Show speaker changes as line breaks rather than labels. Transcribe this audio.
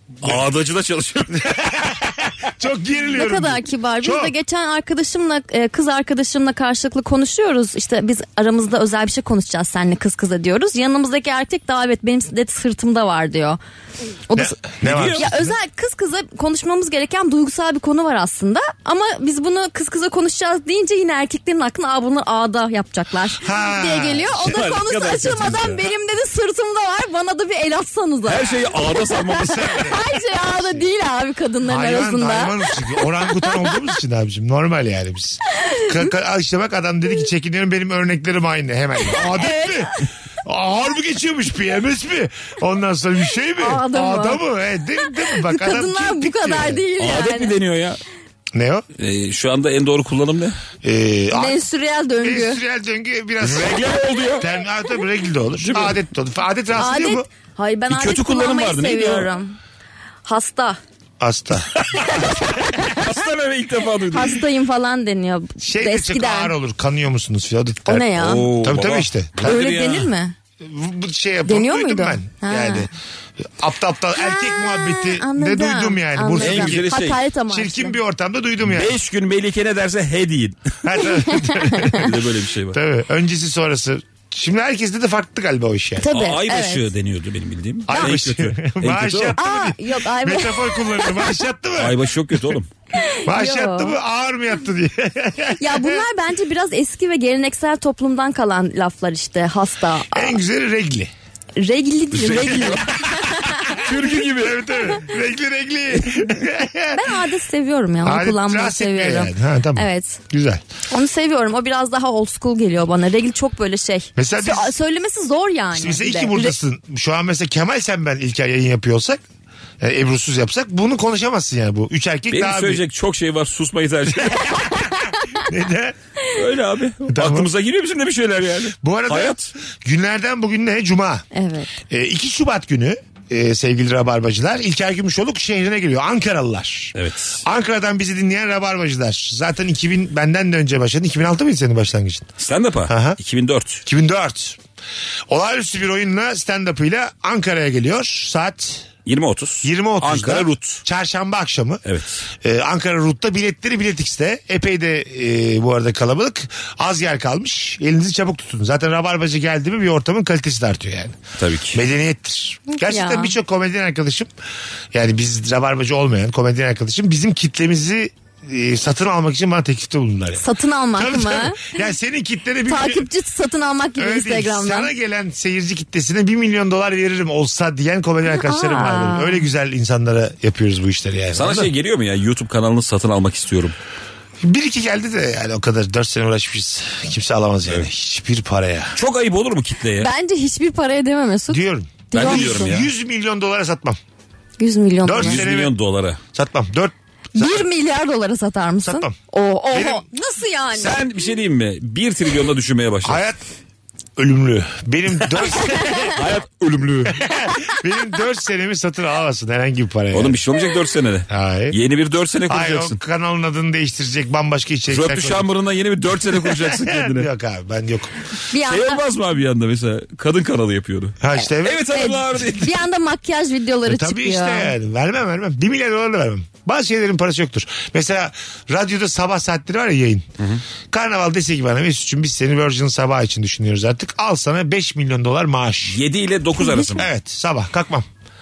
Ağdacıda çalışıyorum.
Çok
Ne
geriliyorum.
kadar kibar.
Çok.
Biz de geçen arkadaşımla e, kız arkadaşımla karşılıklı konuşuyoruz. İşte biz aramızda özel bir şey konuşacağız seninle kız kıza diyoruz. Yanımızdaki erkek davet benim de sırtımda var diyor. O da
Ne, ne var?
Ya özel kız kıza konuşmamız gereken duygusal bir konu var aslında. Ama biz bunu kız kıza konuşacağız deyince yine erkeklerin aklına Aa, bunu ağda yapacaklar
Ha.
diye geliyor. O
Ya, Şey, ne
da konusu
kadar kötüyüz
açılmadan
ya.
benim dedi sırtımda var. Bana da bir el atsanıza.
Her şey. şeyi ağda sarmamız.
Her şey ağda değil abi kadınların
Hayvan,
arasında.
hayvanız çünkü. Orangutan olduğumuz için abicim. Normal yani biz. Ka- ka- işte bak adam dedi ki çekiniyorum benim örneklerim aynı hemen. Adet mi? Ağır mı geçiyormuş PMS mi? Ondan sonra bir şey mi?
Ağda mı?
Ağda mı? E, değil, değil mi? Bak adam
Kadınlar bu
kirpik diyor.
kadar değil
Adet mi
yani.
deniyor ya?
Ne o?
Ee, şu anda en doğru kullanım ne?
Ee, a-
Menstrüel döngü.
Endüstriyel döngü biraz...
Regle oldu ya.
Termin ha, tabii regl de olur. Adet de olur. Adet rahatsız ediyor mu?
Adet. Hayır ben
Bir
adet
kötü kullanım
kullanmayı
vardı, neydi o?
seviyorum. Hasta.
Hasta.
Hasta meme ilk defa duydum.
Hastayım falan deniyor.
Şey de çok
Eskiden.
ağır olur. Kanıyor musunuz filan.
O ne ya?
Oo,
Tabii
baba.
tabii işte.
Öyle
ya.
denir mi?
Bu bu şey yapan
Deniyor
duydum
muydu?
ben.
Ha.
Yani aptal aptal erkek muhabbeti ne
anladım,
duydum yani.
anladım.
En
Bursa'daki
güzeli şey,
Hakaret amaçlı.
çirkin bir ortamda duydum yani.
5 gün Melike ne derse he deyin. bir de böyle bir şey var.
Tabii öncesi sonrası. Şimdi herkeste de farklı galiba o iş yani.
Tabii.
Aa, ay
evet.
başı deniyordu benim bildiğim.
Ay
en
başı.
kötü. En
Maaş
kötü o.
yattı mı?
Aa, yok ay başı.
Metafor kullanıldı. Maaş yattı mı?
Ay başı çok kötü oğlum.
Maaş
Yo.
yattı mı? Ağır mı yattı diye.
Ya bunlar bence biraz eski ve geleneksel toplumdan kalan laflar işte hasta.
en güzeli regli.
Regli değil regli.
Türkü Şey- gibi. evet evet. Regli regli.
Ben adet seviyorum ya onu
Adet
kullanmayı
rahatsız etmiyor
seviyorum.
yani. Ha, tamam.
Evet
Güzel.
onu seviyorum o biraz daha old school geliyor bana. Regli çok böyle şey.
Mesela
Sö-
biz-
Söylemesi zor yani.
Şimdi mesela
Bir
iki
de.
buradasın. Şu an mesela Kemal sen ben İlker yayın yapıyor olsak. e, Ebru'suz yapsak bunu konuşamazsın yani bu. Üç erkek
Benim
daha bir-
söyleyecek çok şey var susmayı tercih ediyorum.
Neden? E,
Öyle abi.
Tamam.
Aklımıza giriyor bizim de bir şeyler yani.
Bu arada
Hayat.
günlerden bugün ne? Cuma.
Evet.
E, 2 Şubat günü e, sevgili Rabarbacılar İlker Gümüşoluk şehrine geliyor. Ankaralılar.
Evet.
Ankara'dan bizi dinleyen Rabarbacılar. Zaten 2000 benden de önce başladı. 2006 mıydı senin başlangıcın?
Stand up'a.
Aha.
2004.
2004. Olağanüstü bir oyunla stand-up'ıyla Ankara'ya geliyor. Saat
20.30.
20.30'da.
Ankara Rut.
Çarşamba akşamı.
Evet.
Ee, Ankara Rut'ta biletleri biletix'te. Epey de e, bu arada kalabalık. Az yer kalmış. Elinizi çabuk tutun. Zaten rabarbacı geldi mi bir ortamın kalitesi de artıyor yani.
Tabii ki.
Medeniyettir. Gerçekten
Ya.
birçok komedyen arkadaşım yani biz rabarbacı olmayan komedyen arkadaşım bizim kitlemizi e, satın almak için bana teklifte bulundular. Yani.
Satın almak
Tabii,
mı?
tabii. Yani senin kitlene bir
Takipçi satın almak gibi
Öyle değil.
Instagram'dan.
Sana gelen seyirci kitlesine 1 milyon dolar veririm olsa diyen komedyen arkadaşlarım
Aa.
var. benim. Öyle güzel insanlara yapıyoruz bu işleri yani.
Sana
Anladın
şey geliyor mu ya YouTube kanalını satın almak istiyorum.
Bir iki geldi de yani o kadar dört sene uğraşmışız. Kimse alamaz yani. Hiçbir paraya.
Çok ayıp olur mu kitleye?
Bence hiçbir para edeme Mesut.
Diyorum.
Ben de
Diyor
diyorum
musun?
ya.
100 milyon dolara satmam.
100 milyon
Dört
dolar.
100
Seneye-
milyon dolara.
Satmam. 4
1 milyar dolara satar mısın?
Satmam.
Oo, oho.
Benim-
Nasıl yani?
Sen bir şey diyeyim mi? 1 trilyonda düşmeye başlar.
hayat ölümlü. Benim 4
Hayat ölümlü.
benim 4 senemi satın alamazsın herhangi bir paraya.
Oğlum bir şey olmayacak 4 senede.
Hayır.
Yeni bir 4 sene
Hayır o
kuracaksın.
kanalın adını değiştirecek bambaşka içerikler.
Röptü
koyacak.
şambırına yeni bir 4 sene kuracaksın kendine.
Yok abi ben yok.
bir anda
Şey olmaz mı abi yanda mesela? Kadın kanalı yapıyor.
Ha işte evet.
Evet hanımlar. diye.
bir anda makyaj videoları
E tabii
çıkıyor.
işte yani. Vermem vermem. 1 milyar dolar da vermem. Bazı şeylerin parası yoktur. Mesela radyoda sabah saatleri var ya yayın. Karnaval dese ki bana Mesut'cum biz seni Virgin sabah için düşünüyoruz artık. Al sana 5 milyon dolar maaş.
7 ile 9 arası mı?
Evet sabah kalkmam.